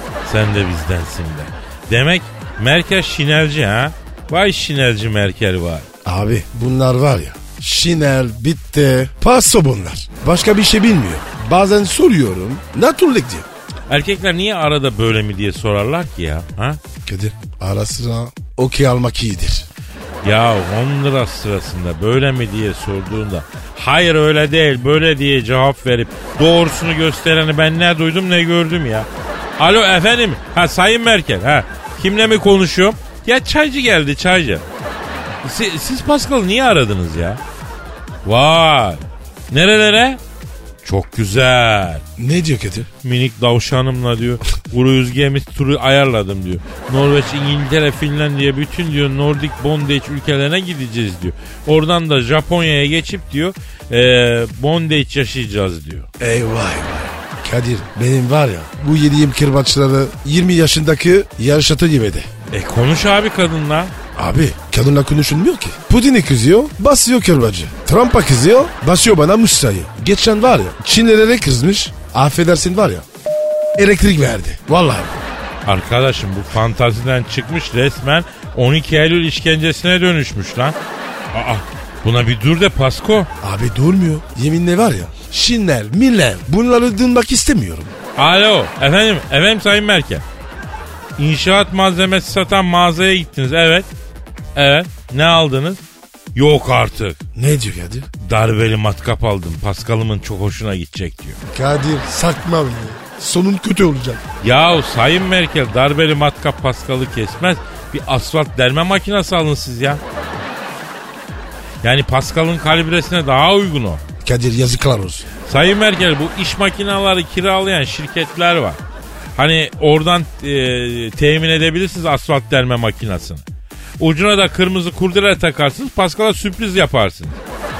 Sen de bizdensin be. Demek Merkel şinelci ha? Vay şinelci Merkel var. Abi bunlar var ya. Şinel bitti. Paso bunlar. Başka bir şey bilmiyor. Bazen soruyorum. Naturlik diyor. Erkekler niye arada böyle mi diye sorarlar ki ya? Ha? Kadir ara sıra okey almak iyidir. Ya Honduras sırasında böyle mi diye sorduğunda hayır öyle değil böyle diye cevap verip doğrusunu göstereni ben ne duydum ne gördüm ya. Alo efendim ha Sayın Merkel ha kimle mi konuşuyorum? Ya çaycı geldi çaycı. Si- siz Pascal'ı niye aradınız ya? Vay nerelere? Çok güzel Ne diyor Kadir? minik davşanımla diyor. Cruise gemi turu ayarladım diyor. Norveç, İngiltere, Finlandiya bütün diyor Nordic Bondage ülkelerine gideceğiz diyor. Oradan da Japonya'ya geçip diyor eee Bondage yaşayacağız diyor. Ey vay vay. Kadir benim var ya bu yediğim kırbaçları 20 yaşındaki yarış atı gibiydi. E konuş abi kadınla. Abi kadınla konuşulmuyor ki. Putin'i kızıyor, basıyor kırbacı. Trump'a kızıyor, basıyor bana Musa'yı. Geçen var ya, Çinlilere kızmış, affedersin var ya, elektrik verdi. Vallahi. Arkadaşım bu fantaziden çıkmış resmen 12 Eylül işkencesine dönüşmüş lan. Aa buna bir dur de Pasko. Abi durmuyor. Yeminle var ya, Çinler, Miller bunları duymak istemiyorum. Alo efendim efendim Sayın Merkel. İnşaat malzemesi satan mağazaya gittiniz evet. Evet ne aldınız? Yok artık. Ne diyor Kadir? Darbeli matkap aldım. Paskal'ımın çok hoşuna gidecek diyor. Kadir sakma beni. Sonun kötü olacak. Yahu Sayın Merkel darbeli matkap Paskal'ı kesmez. Bir asfalt derme makinesi alın siz ya. Yani Paskal'ın kalibresine daha uygun o. Kadir yazıklar olsun. Sayın Merkel bu iş makineleri kiralayan şirketler var. Hani oradan e, temin edebilirsiniz asfalt derme makinesini. Ucuna da kırmızı kurdele takarsınız. Paskal'a sürpriz yaparsınız.